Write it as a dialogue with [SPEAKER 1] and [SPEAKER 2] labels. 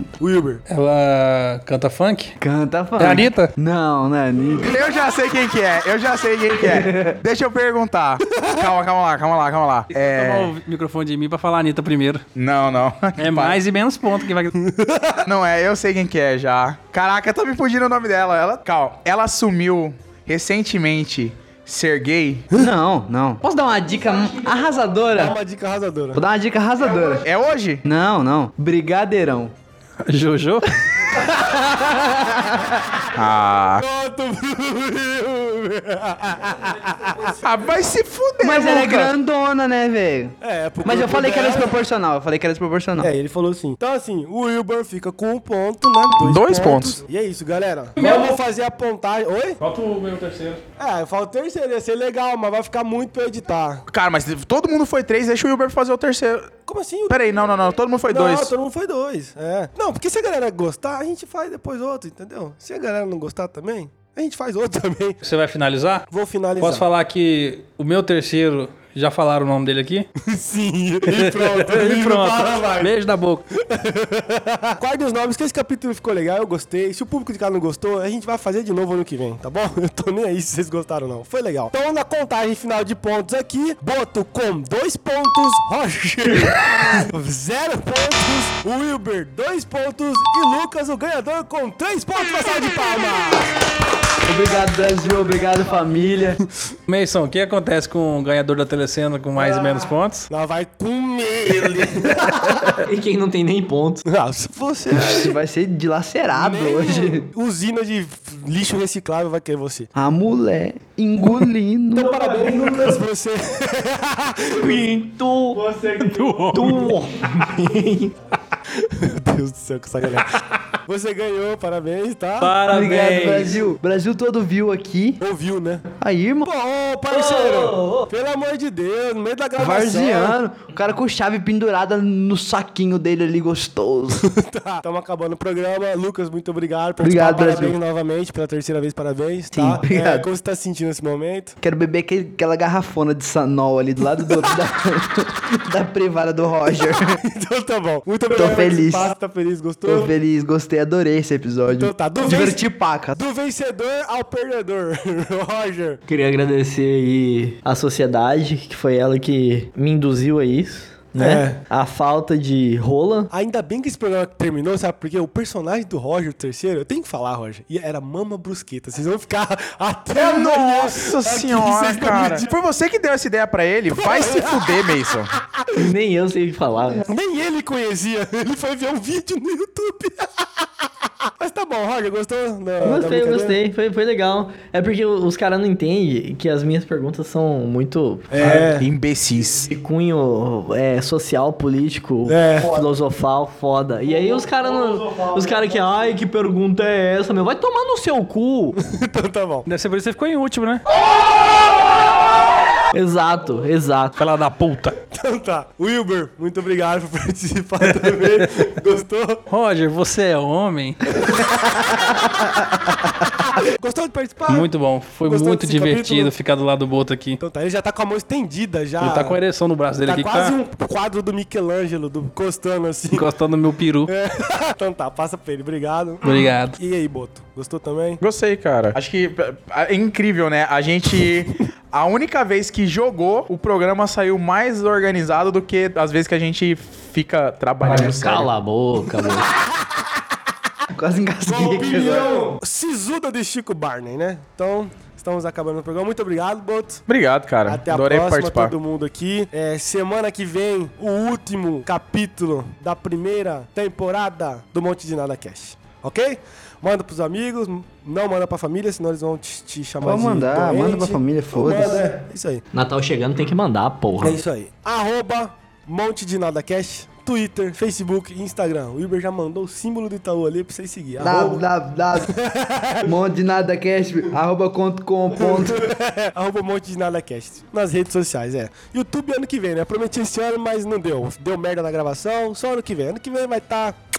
[SPEAKER 1] Wilber.
[SPEAKER 2] Ela canta funk?
[SPEAKER 3] Canta funk.
[SPEAKER 2] É a Anitta?
[SPEAKER 3] Não, não é Anitta.
[SPEAKER 4] Eu já sei quem que é, eu já sei quem que é. Deixa eu perguntar. Calma, calma lá, calma lá, calma lá.
[SPEAKER 2] tá
[SPEAKER 4] É.
[SPEAKER 2] Tomar o microfone de mim pra falar a Anitta primeiro.
[SPEAKER 4] Não, não.
[SPEAKER 2] É mais e menos ponto que vai.
[SPEAKER 4] Não é, eu sei quem que é já. Caraca, tá me fugindo o nome dela. Ela. Calma. Ela assumiu recentemente ser gay.
[SPEAKER 3] Não, não. Posso dar uma dica
[SPEAKER 1] Dá
[SPEAKER 3] arrasadora?
[SPEAKER 1] É uma dica arrasadora.
[SPEAKER 3] Vou dar uma dica arrasadora.
[SPEAKER 4] É hoje?
[SPEAKER 3] Não, não. Brigadeirão.
[SPEAKER 2] Jojo?
[SPEAKER 4] Ah.
[SPEAKER 1] Pronto, Wilber.
[SPEAKER 4] ah, vai se fuder,
[SPEAKER 3] Mas ela é
[SPEAKER 4] Lucas.
[SPEAKER 3] grandona, né, velho?
[SPEAKER 1] É, pro
[SPEAKER 3] Mas eu
[SPEAKER 1] corpo
[SPEAKER 3] falei que era
[SPEAKER 1] dela.
[SPEAKER 3] desproporcional. Eu falei que era desproporcional.
[SPEAKER 1] É, ele falou assim. Então, assim, o Wilber fica com um ponto, né?
[SPEAKER 4] Dois pontos.
[SPEAKER 1] E é isso, galera. Vamos fazer a pontagem. Oi?
[SPEAKER 2] Falta o meu terceiro.
[SPEAKER 1] É, falta o terceiro. Ia ser legal, mas vai ficar muito pra eu editar.
[SPEAKER 4] Cara, mas todo mundo foi três, deixa o Wilber fazer o terceiro.
[SPEAKER 1] Como assim? o-
[SPEAKER 4] Peraí, não, não, não. Todo mundo foi
[SPEAKER 1] não,
[SPEAKER 4] dois.
[SPEAKER 1] todo mundo foi dois. É. Não, porque se a galera gostar, a gente faz depois outro, entendeu? Se a galera não gostar também, a gente faz outro também.
[SPEAKER 2] Você vai finalizar?
[SPEAKER 1] Vou finalizar.
[SPEAKER 2] Posso falar que o meu terceiro. Já falaram o nome dele aqui?
[SPEAKER 1] Sim, e pronto.
[SPEAKER 2] E pronto.
[SPEAKER 1] Fala mais.
[SPEAKER 2] Beijo da boca.
[SPEAKER 1] Aguardem os nomes, que esse capítulo ficou legal, eu gostei. Se o público de casa não gostou, a gente vai fazer de novo ano que vem, tá bom? Eu tô nem aí se vocês gostaram ou não. Foi legal. Então, na contagem final de pontos aqui, Boto com dois pontos, Roger zero pontos, Wilber dois pontos e Lucas, o ganhador, com três pontos na sala de palmas.
[SPEAKER 3] Obrigado, Brasil. Obrigado, família.
[SPEAKER 2] Mason, o que acontece com o ganhador da Telecena com mais e
[SPEAKER 1] Ah.
[SPEAKER 2] menos pontos?
[SPEAKER 1] Lá vai comer ele.
[SPEAKER 5] E quem não tem nem ponto.
[SPEAKER 1] Ah, se você...
[SPEAKER 3] Você vai ser dilacerado hoje.
[SPEAKER 1] Usina de lixo reciclável vai querer você.
[SPEAKER 3] A mulher engolindo.
[SPEAKER 1] Então, parabéns, Lucas, você...
[SPEAKER 5] Pinto.
[SPEAKER 1] Meu Deus do céu, que sacanagem. Você ganhou, parabéns, tá?
[SPEAKER 3] Obrigado, Brasil. Brasil todo viu aqui.
[SPEAKER 1] Ouviu, né?
[SPEAKER 3] Aí, irmão.
[SPEAKER 1] Ô, parceiro! Pelo amor de Deus, no meio da gravação.
[SPEAKER 3] Varziano. O cara com chave pendurada no saquinho dele ali, gostoso.
[SPEAKER 1] Tá, Estamos acabando o programa. Lucas, muito obrigado. por
[SPEAKER 3] Obrigado,
[SPEAKER 1] participar.
[SPEAKER 3] Brasil.
[SPEAKER 1] Parabéns novamente, pela terceira vez, parabéns.
[SPEAKER 3] Sim,
[SPEAKER 1] tá?
[SPEAKER 3] obrigado.
[SPEAKER 1] como você tá se sentindo nesse momento?
[SPEAKER 3] Quero beber aquele- aquela garrafona de sanol ali do lado do, da, da privada do Roger.
[SPEAKER 1] então tá bom. Muito obrigado. pelo
[SPEAKER 3] feliz.
[SPEAKER 1] espaço, Tá feliz, gostou?
[SPEAKER 3] Tô feliz, gostei, adorei esse episódio.
[SPEAKER 1] Então tá, do
[SPEAKER 3] Diverti
[SPEAKER 1] vez-
[SPEAKER 3] paca.
[SPEAKER 1] Do vencedor ao perdedor, Roger.
[SPEAKER 5] Queria agradecer aí a sociedade, que foi ela que me induziu a isso.
[SPEAKER 1] É.
[SPEAKER 5] Né? A falta de rola.
[SPEAKER 1] Ainda bem que esse programa terminou, sabe? Porque o personagem do Roger, o terceiro, eu tenho que falar, Roger, e era Mama Brusqueta. Vocês vão ficar até amanhã
[SPEAKER 4] Nossa
[SPEAKER 1] aqui,
[SPEAKER 4] senhora,
[SPEAKER 1] vocês não
[SPEAKER 4] cara.
[SPEAKER 1] me
[SPEAKER 4] Foi você que deu essa ideia pra ele? Vai se fuder, Mason.
[SPEAKER 5] Nem eu sei falar. né?
[SPEAKER 1] Nem ele conhecia. Ele foi ver um vídeo no YouTube. Mas tá bom, Roger, gostou? da- da É,
[SPEAKER 5] Gostei,
[SPEAKER 1] tá brincadeira?
[SPEAKER 5] gostei. Foi, foi legal. É porque os caras não entendem que as minhas perguntas são muito
[SPEAKER 1] É.
[SPEAKER 4] Imbecis.
[SPEAKER 5] de cunho é, social, político,
[SPEAKER 1] É.
[SPEAKER 5] filosofal, foda. E aí os caras não. Os caras que, ai, que pergunta é essa, meu? Vai tomar no seu cu.
[SPEAKER 1] Então tá bom.
[SPEAKER 2] Deve ser por isso que você ficou em último, né?
[SPEAKER 6] Exato, exato.
[SPEAKER 2] Fala da puta.
[SPEAKER 1] Então tá. Wilber, muito obrigado por participar também. Gostou?
[SPEAKER 2] Roger, você é homem?
[SPEAKER 1] Gostou de participar?
[SPEAKER 2] Muito bom. Foi
[SPEAKER 1] Gostou
[SPEAKER 2] muito
[SPEAKER 1] desse
[SPEAKER 2] divertido
[SPEAKER 1] capítulo?
[SPEAKER 2] ficar do lado do Boto aqui.
[SPEAKER 1] Então tá, ele já tá com a mão estendida já.
[SPEAKER 2] Ele tá com a ereção no braço dele
[SPEAKER 1] Tá
[SPEAKER 2] aqui,
[SPEAKER 1] quase
[SPEAKER 2] tá
[SPEAKER 1] um quadro do Michelangelo, do costando assim.
[SPEAKER 2] encostando no meu peru.
[SPEAKER 1] É. Então tá, passa pra ele. Obrigado.
[SPEAKER 2] Obrigado.
[SPEAKER 1] E aí, Boto? Gostou também?
[SPEAKER 4] Gostei, cara. Acho que é incrível, né? A gente. A única vez que jogou, o programa saiu mais organizado do que as vezes que a gente fica trabalhando. sério.
[SPEAKER 5] Cala a boca, mano.
[SPEAKER 3] Quase engasguei aqui agora.
[SPEAKER 1] Sisuda de Chico Barney, né? Então, estamos acabando o programa. Muito obrigado, Boto.
[SPEAKER 4] Obrigado, cara.
[SPEAKER 1] Até a
[SPEAKER 4] É, Adorei
[SPEAKER 1] próxima,
[SPEAKER 4] participar.
[SPEAKER 1] todo mundo aqui. É, semana que vem, o último capítulo da primeira temporada do Monte de Nada Cash. Ok? Manda pros amigos, não manda pra família, senão eles vão te, te chamar
[SPEAKER 3] Pode
[SPEAKER 1] de
[SPEAKER 3] mandar,
[SPEAKER 1] doente.
[SPEAKER 3] manda pra família, foda-se.
[SPEAKER 1] Manda, é, isso aí.
[SPEAKER 5] Natal chegando tem que mandar, porra.
[SPEAKER 1] É isso aí. Arroba Monte de Nada Cash, Twitter, Facebook e Instagram. O Wilber já mandou o símbolo do Itaú ali pra vocês seguirem. Arroba-
[SPEAKER 3] Monte de nada cash, arroba conto com ponto.
[SPEAKER 1] Arroba um monte de nada cast. Nas redes sociais, é. YouTube ano que vem, né? Prometi esse ano, mas não deu. Deu merda na gravação, só ano que vem. Ano que vem vai estar